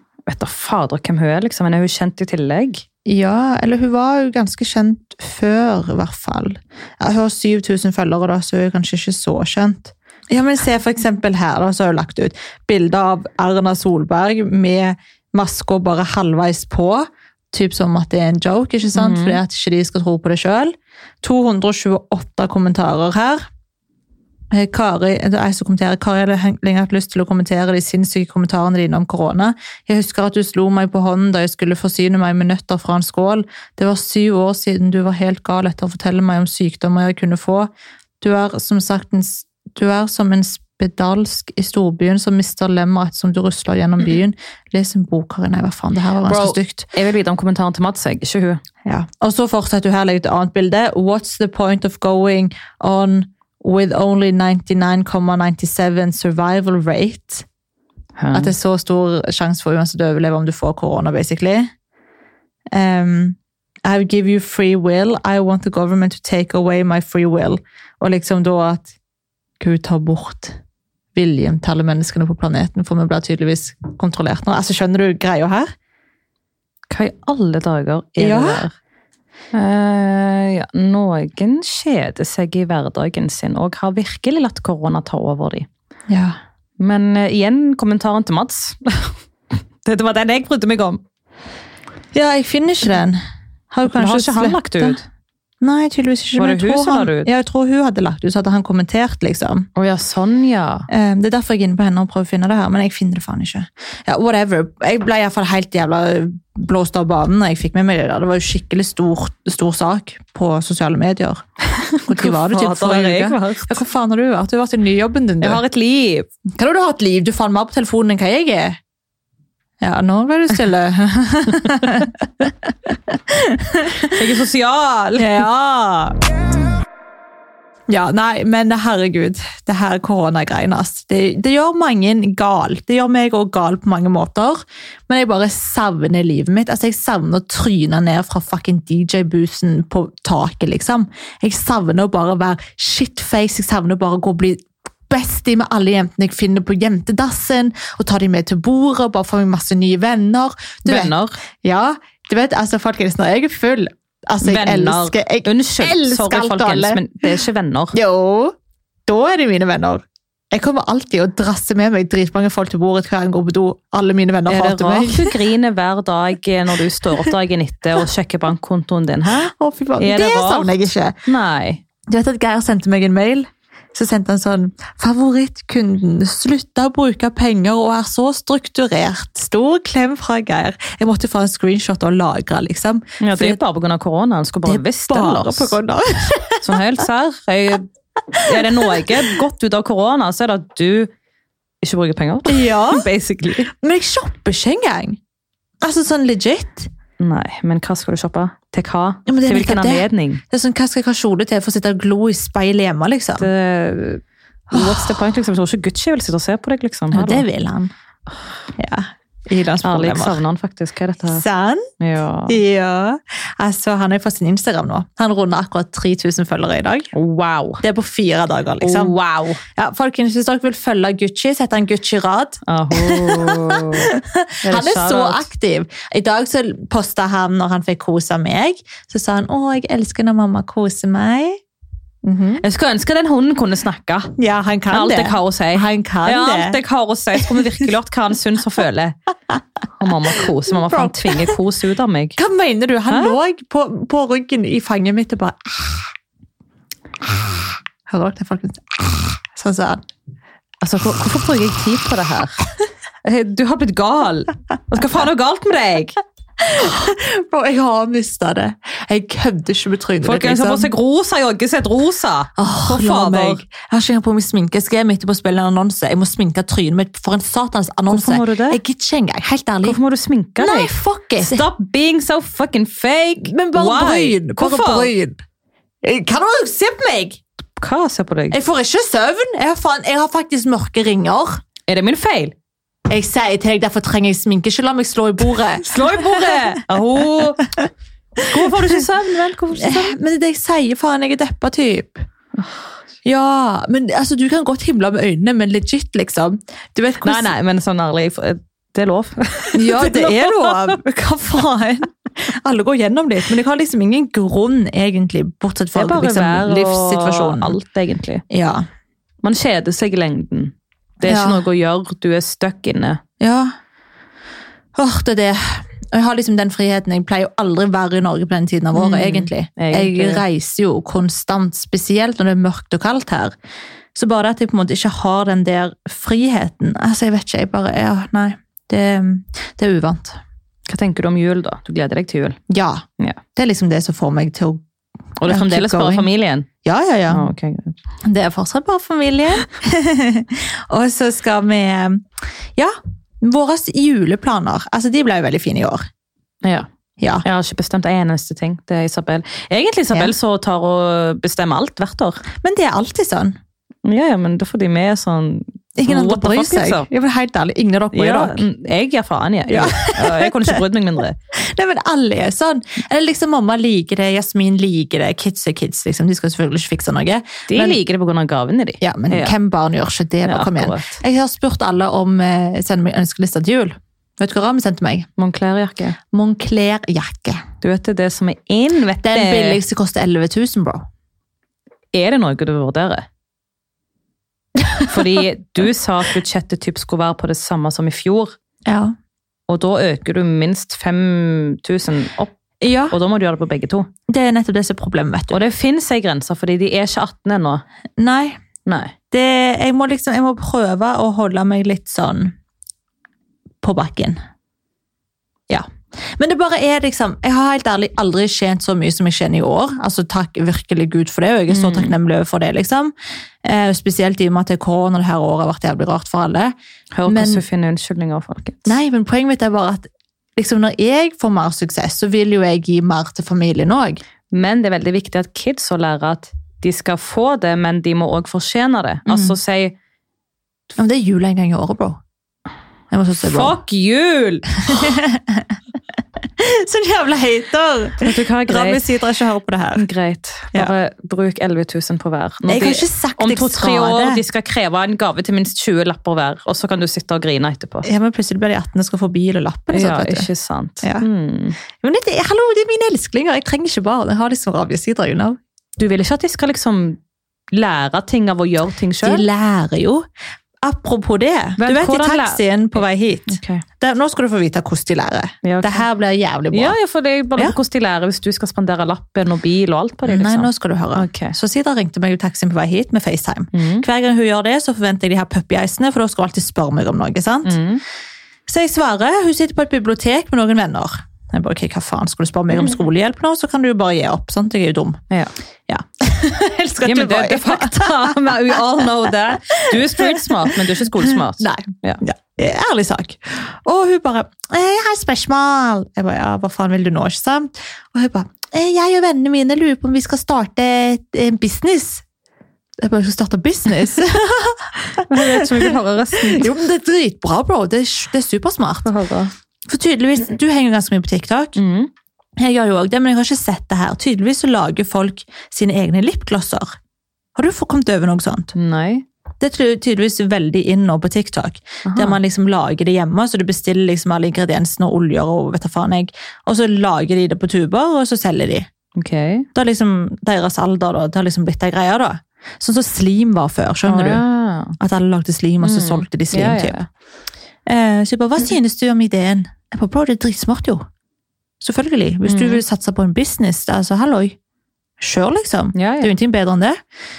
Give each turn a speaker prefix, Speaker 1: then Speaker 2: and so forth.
Speaker 1: Vet da fader hvem hun er, liksom. Men er hun kjent i tillegg?
Speaker 2: Ja, eller hun var jo ganske kjent før, i hvert fall. Ja, Hun har 7000 følgere, da, så hun er kanskje ikke så kjent. Ja, men se for eksempel her, da, så har hun lagt ut bilder av Erna Solberg med maska bare halvveis på. Typ som at det er en joke, ikke sant? Fordi at ikke de skal tro på det sjøl. 228 kommentarer her. Eh, Kari, det er jeg som kommenterer. Kari jeg har lenge hatt lyst til å kommentere de sinnssyke kommentarene dine om korona. Jeg husker at du slo meg på hånden da jeg skulle forsyne meg med nøtter fra en skål. Det var syv år siden du var helt gal etter å fortelle meg om sykdommer jeg kunne få. Du er som sagt en, s- du er som en spedalsk i storbyen som mister lemmet som du rusler gjennom byen. Les en bok, Karin. Nei, hva faen, det her var ganske
Speaker 1: Bro.
Speaker 2: stygt.
Speaker 1: Jeg vil vite om kommentaren til Mats, jeg. Ikke hun.
Speaker 2: Ja. Og så fortsetter du her legger et annet bilde. What's the point of going on with only 99,97 survival rate? At det er så stor sjanse for uansett å overleve om du får korona, basically. Um, I will give you free will. I want the government to take away my free will. Og liksom da at Gud tar bort viljen til alle menneskene på planeten, for vi blir tydeligvis kontrollert nå. Altså, skjønner du greia her?
Speaker 1: Hva i alle dager er
Speaker 2: Ja.
Speaker 1: det der? Eh, ja, noen kjeder seg i hverdagen sin og har virkelig latt korona ta over dem.
Speaker 2: Ja.
Speaker 1: Men eh, igjen kommentaren til Mats. Dette var den jeg brydde meg om.
Speaker 2: Ja, jeg finner ikke den. Har, du
Speaker 1: Men har
Speaker 2: kanskje
Speaker 1: ikke han lagt det
Speaker 2: slettet?
Speaker 1: ut?
Speaker 2: Nei, tydeligvis ikke.
Speaker 1: Var
Speaker 2: men
Speaker 1: det
Speaker 2: jeg
Speaker 1: hun
Speaker 2: tror
Speaker 1: som la
Speaker 2: han-
Speaker 1: det ut?
Speaker 2: Ja, jeg tror hun hadde lagt det ut, så hadde han kommentert, liksom.
Speaker 1: Å ja, sånn ja.
Speaker 2: Eh, Det er derfor jeg er inne på henne og prøver å finne det her, men jeg finner det faen ikke. Ja, whatever. Jeg ble i hvert fall helt jævla blåst av banen når jeg fikk med meg det der. Det var jo skikkelig stor, stor sak på sosiale medier. Når var det? Typ
Speaker 1: Fader, har
Speaker 2: forrige
Speaker 1: jeg
Speaker 2: uke?
Speaker 1: vært?
Speaker 2: Ja, hvor faen har du vært? Du har vært i nyjobben din, du.
Speaker 1: Jeg har et liv.
Speaker 2: Hva er det du har et liv? Du fant meg opp på telefonen enn hva jeg er. Ja, nå ble du stille.
Speaker 1: Jeg er sosial.
Speaker 2: Ja! Ja, nei, men herregud, det her koronagreiene, ass. Det, det gjør mange gal. Det gjør meg òg gal på mange måter. Men jeg bare savner livet mitt. Altså, Jeg savner å tryne ned fra fucking DJ-busen på taket, liksom. Jeg savner å bare være shitface. Jeg savner bare å gå og bli bestie med alle jentene jeg finner på jentedassen. Og ta dem med til bordet, bare få meg masse nye venner. Du vet-
Speaker 1: Venner.
Speaker 2: ja, du vet, altså folkens, når jeg er full Altså, jeg
Speaker 1: Venner.
Speaker 2: elsker jeg,
Speaker 1: Unnskyld,
Speaker 2: elsker
Speaker 1: sorry
Speaker 2: alt og
Speaker 1: folkens,
Speaker 2: alle.
Speaker 1: men det er ikke venner.
Speaker 2: Jo, da er det mine venner. Jeg kommer alltid å drasse med meg dritmange folk til bordet hver gang jeg går på do. Alle mine venner
Speaker 1: Er det
Speaker 2: hater meg.
Speaker 1: rart du griner hver dag eh, når du står opp dagen etter og sjekker bankkontoen din? Hæ?
Speaker 2: Å, fy faen.
Speaker 1: Er
Speaker 2: det
Speaker 1: det rart?
Speaker 2: savner jeg ikke.
Speaker 1: Nei.
Speaker 2: Du vet at Geir sendte meg en mail? Så sendte han sånn Favorittkunden slutta å bruke penger og er så strukturert. Stor klem fra Geir. Jeg måtte få en screenshot og lagre, liksom.
Speaker 1: Ja, det
Speaker 2: Fordi
Speaker 1: er bare pga. korona. Han skulle
Speaker 2: det
Speaker 1: bare
Speaker 2: er
Speaker 1: visst det.
Speaker 2: bare
Speaker 1: Lars.
Speaker 2: på grunn av
Speaker 1: Sånn helt serr. Jeg- Er det noe godt ut av korona, så er det at du ikke bruker penger.
Speaker 2: Ja.
Speaker 1: Basically.
Speaker 2: Men jeg shopper ikke engang. Altså sånn legit.
Speaker 1: Nei, men hva skal du shoppe? Til hva?
Speaker 2: Ja, men det er
Speaker 1: Til
Speaker 2: nettopp
Speaker 1: hvilken
Speaker 2: det.
Speaker 1: anledning?
Speaker 2: Det er sånn, Hva skal jeg ha kjole til for å sitte og glo i speilet hjemme? liksom?
Speaker 1: Det, what's the point, liksom? Jeg tror ikke Gucci vil sitte og se på deg, liksom.
Speaker 2: Ja,
Speaker 1: Hallo.
Speaker 2: det vil han. Ja.
Speaker 1: Ærlig, jeg
Speaker 2: Ilandsproblemer.
Speaker 1: savner han faktisk. Hva er dette? her?
Speaker 2: Sann?
Speaker 1: Ja.
Speaker 2: Ja. Altså, Han er på sin Instagram nå. Han runder akkurat 3000 følgere i dag.
Speaker 1: Wow.
Speaker 2: Det er på fire dager, liksom.
Speaker 1: Wow.
Speaker 2: Ja, folkens, Hvis dere vil følge Gucci, setter han Gucci-rad.
Speaker 1: Aho.
Speaker 2: Han er så aktiv. I dag så posta han når han fikk kose meg. Så sa han 'Å, jeg elsker når mamma koser meg'. Mhm.
Speaker 1: Jeg skulle ønske den hunden kunne snakke.
Speaker 2: Ja, han kan
Speaker 1: alt
Speaker 2: det.
Speaker 1: jeg har å si.
Speaker 2: Han kan
Speaker 1: ja, alt
Speaker 2: det.
Speaker 1: jeg har å si. Skulle vi virkelig hørt hva han syns og føler. Og mamma koser. Mamma faen tvinger kos ut av meg.
Speaker 2: Hva mener du? Han
Speaker 1: Hæ?
Speaker 2: lå på, på ryggen i fanget mitt og bare Hører dere det, folkens? Sånn sa han.
Speaker 1: Altså, hvor, Hvorfor bruker jeg tid på det her? Eh, Du har blitt gal. Altså, Hva faen er galt med deg?
Speaker 2: Bro, jeg har mista det. Jeg kødder ikke med trynet liksom.
Speaker 1: Folk har på seg rosa joggesett rosa.
Speaker 2: Åh,
Speaker 1: For
Speaker 2: la
Speaker 1: fader.
Speaker 2: meg. Jeg har ikke engang på meg sminke. Jeg skrev midt på å spille en annonse. Jeg må sminke trynet mitt for en satans annonse.
Speaker 1: Hvorfor må du det?
Speaker 2: Jeg gidder ikke engang. Helt ærlig.
Speaker 1: Hvorfor må du sminke
Speaker 2: Nei,
Speaker 1: deg?
Speaker 2: fuck it!
Speaker 1: Stop being so fucking fake.
Speaker 2: Men bare
Speaker 1: Why?
Speaker 2: bryn. Bare
Speaker 1: Hvorfor?
Speaker 2: bryn. Jeg- Kan du se på meg?
Speaker 1: Hva ser på deg?
Speaker 2: Jeg får ikke søvn. Jeg har, faen, jeg har faktisk mørke ringer.
Speaker 1: Er det min feil?
Speaker 2: Jeg sier til deg, derfor trenger jeg sminke. Ikke la meg slå i bordet.
Speaker 1: Slå i bordet! Aho. Hvorfor får du ikke søvn? Vel? Hvorfor får du ikke søvn?
Speaker 2: Sånn, Men det er det jeg sier, faen, jeg er deppa typ. Ja, men altså, du kan godt himle med øynene, men legit, liksom. Du vet
Speaker 1: Nei,
Speaker 2: hvordan...
Speaker 1: nei, men sånn ærlig, for- det er lov.
Speaker 2: Ja, det er lov. Hva faen? Alle går gjennom litt, men jeg har liksom ingen grunn, egentlig, bortsett
Speaker 1: Det
Speaker 2: fra
Speaker 1: er bare
Speaker 2: liksom,
Speaker 1: vær og
Speaker 2: livssituasjonen.
Speaker 1: alt, egentlig.
Speaker 2: Ja.
Speaker 1: Man kjeder seg i lengden. Det er
Speaker 2: Ja.
Speaker 1: ikke noe å gjøre. Du er stuck inne.
Speaker 2: Ja. Åh, det er det. Og jeg har liksom den friheten. Jeg pleier jo aldri å være i Norge på den tiden av året,
Speaker 1: Mm,
Speaker 2: egentlig.
Speaker 1: egentlig.
Speaker 2: Jeg reiser jo konstant, spesielt når det er mørkt og kaldt her. Så bare det at jeg på en måte ikke har den der friheten Altså, jeg vet ikke, jeg bare ja, Nei. Det, det er uvant.
Speaker 1: Hva tenker du om jul, da? Du gleder deg til jul.
Speaker 2: Ja.
Speaker 1: Ja.
Speaker 2: Det er liksom det som får meg til å
Speaker 1: Og det er
Speaker 2: Ja,
Speaker 1: fremdeles
Speaker 2: keep
Speaker 1: bare
Speaker 2: going.
Speaker 1: familien?
Speaker 2: Ja, ja, ja.
Speaker 1: Ah, ok, greit.
Speaker 2: Det er fortsatt bare familien. og så skal vi Ja, våre juleplaner. Altså, de ble jo veldig fine i år.
Speaker 1: ja.
Speaker 2: Ja.
Speaker 1: Jeg har ikke bestemt en eneste ting. Det er Isabel. Egentlig Isabel
Speaker 2: Ja.
Speaker 1: så tar og bestemmer alt hvert år.
Speaker 2: Men det er alltid sånn.
Speaker 1: Ja, ja, men da får de med sånn
Speaker 2: Ingen andre
Speaker 1: What the
Speaker 2: bryr
Speaker 1: fuck,
Speaker 2: seg.
Speaker 1: liksom?
Speaker 2: Jeg blir helt ærlig, ingen av dere bryr
Speaker 1: ja,
Speaker 2: dere.
Speaker 1: Jeg gir faen, jeg.
Speaker 2: Ja.
Speaker 1: Ja, Jeg kunne ikke brydd meg mindre.
Speaker 2: Nei, men alle er sånn. Eller liksom, Mamma liker det, Jasmin liker det, kids er kids. liksom. De skal selvfølgelig ikke fikse noe.
Speaker 1: De
Speaker 2: Men-
Speaker 1: liker det på grunn av gavene de.
Speaker 2: Ja, Men
Speaker 1: Ja.
Speaker 2: hvem barn gjør ikke det? Bare kom igjen.
Speaker 1: akkurat.
Speaker 2: Jeg har spurt alle om eh, send meg ønskeliste til jul. Vet du hva Rami sendte meg?
Speaker 1: Moncler-jakke.
Speaker 2: Moncler-jakke.
Speaker 1: Du vet det er det som er inn, vet
Speaker 2: Den
Speaker 1: du.
Speaker 2: billigste koster 11 000, bro.
Speaker 1: Er det noe du vurderer? Fordi du sa at budsjettet typ skulle være på det samme som i fjor,
Speaker 2: Ja.
Speaker 1: og da øker du minst 5000 opp,
Speaker 2: ja.
Speaker 1: og da må du gjøre det på begge to.
Speaker 2: Det er nettopp det som er problemet, vet du.
Speaker 1: Og det finnes ei grense, fordi de er ikke 18 ennå.
Speaker 2: Nei,
Speaker 1: Nei.
Speaker 2: det, jeg, må liksom, jeg må prøve å holde meg litt sånn på bakken. Ja. Men det bare er liksom Jeg har helt ærlig aldri tjent så mye som jeg tjener i år. Altså Takk virkelig Gud for det, og jeg er så
Speaker 1: Mm.
Speaker 2: takknemlig for det. liksom. Eh, spesielt i og med at korona det her året har vært jævlig rart for alle.
Speaker 1: Hør
Speaker 2: Men-
Speaker 1: hvordan du finner unnskyldninger, folkens.
Speaker 2: Nei, men poenget mitt er bare at liksom, når jeg får mer suksess, så vil jo jeg gi mer til familien òg.
Speaker 1: Men det er veldig viktig at kids får lære at de skal få det, men de må òg fortjene det.
Speaker 2: Mm.
Speaker 1: Altså si
Speaker 2: Ja, men det er jul en gang i året, bro. Jeg må så si bro.
Speaker 1: Fuck jul!
Speaker 2: Sånn jævla hater!
Speaker 1: Vet du hva,
Speaker 2: Rami
Speaker 1: greit.
Speaker 2: sier dere ikke hører på det her.
Speaker 1: greit. Bare bruk 11 000 på hver. Når
Speaker 2: Jeg
Speaker 1: de-
Speaker 2: har ikke sagt
Speaker 1: om
Speaker 2: jeg
Speaker 1: to-tre
Speaker 2: skal
Speaker 1: år de
Speaker 2: det.
Speaker 1: skal kreve en gave til minst 20 lapper hver, og så kan du sitte og grine etterpå.
Speaker 2: Ja, men plutselig blir de 18 og skal få bil og lapp. Eller
Speaker 1: Ja,
Speaker 2: sånt, vet du.
Speaker 1: ikke sant.
Speaker 2: Ja.
Speaker 1: Hmm.
Speaker 2: Men det, hallo, det er mine elsklinger. Jeg trenger ikke barn. Jeg har liksom Ravi Sidra, you know.
Speaker 1: Du vil ikke at de skal liksom lære ting av å gjøre ting
Speaker 2: De
Speaker 1: sjøl?
Speaker 2: lærer jo. Apropos det.
Speaker 1: Vel,
Speaker 2: du vet i
Speaker 1: hvordan læ-
Speaker 2: taxien på vei hit. Der, nå skal du få vite hvordan de lærer.
Speaker 1: Ja, ok.
Speaker 2: Det her blir jævlig bra.
Speaker 1: Ja, ja, for det er bare
Speaker 2: Ja.
Speaker 1: hvordan de lærer hvis du skal spandere lappen og bil og alt på dem.
Speaker 2: Nei,
Speaker 1: Liksom.
Speaker 2: nå skal du høre.
Speaker 1: Ok.
Speaker 2: Så Sidra ringte meg jo taxien på vei hit med FaceTime.
Speaker 1: Mm.
Speaker 2: Hver gang hun gjør det, så forventer jeg de her puppyeisene, for da skal hun alltid spørre meg om noe. sant?
Speaker 1: Mm.
Speaker 2: Så jeg svarer, hun sitter på et bibliotek med noen venner. Jeg bare, ok, hva faen, skal du spørre meg om skolehjelp nå, så kan du jo bare gi opp, sant? Jeg er jo dum.
Speaker 1: Mm. Ja.
Speaker 2: Jeg elsker at
Speaker 1: Ja,
Speaker 2: du
Speaker 1: men det,
Speaker 2: bare-
Speaker 1: det er fakta. We all know that. Du er street smart, men du er ikke skolesmart.
Speaker 2: Nei,
Speaker 1: Ja.
Speaker 2: ja. ærlig sak. Og hun bare, «Eh, jeg har et spørsmål. Jeg bare, ja, hva faen vil du nå, ikke sant? Og hun bare, «Eh, jeg og vennene mine lurer på om vi skal starte et- en business. Jeg bare, skal starte business?
Speaker 1: Jeg vet ikke om jeg vil høre resten.
Speaker 2: jo, men det er dritbra, bro. Det er, det er supersmart. For tydeligvis, du henger jo ganske mye på TikTok.
Speaker 1: Mm.
Speaker 2: Jeg gjør jo også det, men jeg har ikke sett det her. Tydeligvis så lager folk sine egne lipglosser. Har du fått- kommet over noe sånt?
Speaker 1: Nei.
Speaker 2: Det er ty- tydeligvis veldig inn nå på TikTok,
Speaker 1: Aha.
Speaker 2: der man liksom lager det hjemme, så du bestiller liksom alle ingrediensene og oljer og vet du faen jeg, og så lager de det på tuber, og så selger de.
Speaker 1: Ok.
Speaker 2: Det er liksom deres alder da, det har liksom blitt ei greie da. Sånn som slim var før, skjønner du?
Speaker 1: Ah.
Speaker 2: At alle lagde slim, og så
Speaker 1: Mm.
Speaker 2: solgte de slim,
Speaker 1: Ja,
Speaker 2: typ.
Speaker 1: ja.
Speaker 2: Eh, Så jeg bare, hva
Speaker 1: Mm.
Speaker 2: synes du om ideen? Jeg bare, bro, det er dritsmart jo. Selvfølgelig. Hvis du
Speaker 1: Mhm.
Speaker 2: vil satse på en business, da, altså halloi. Selv liksom.
Speaker 1: Ja,
Speaker 2: Det er
Speaker 1: ja.
Speaker 2: jo ingenting bedre enn det.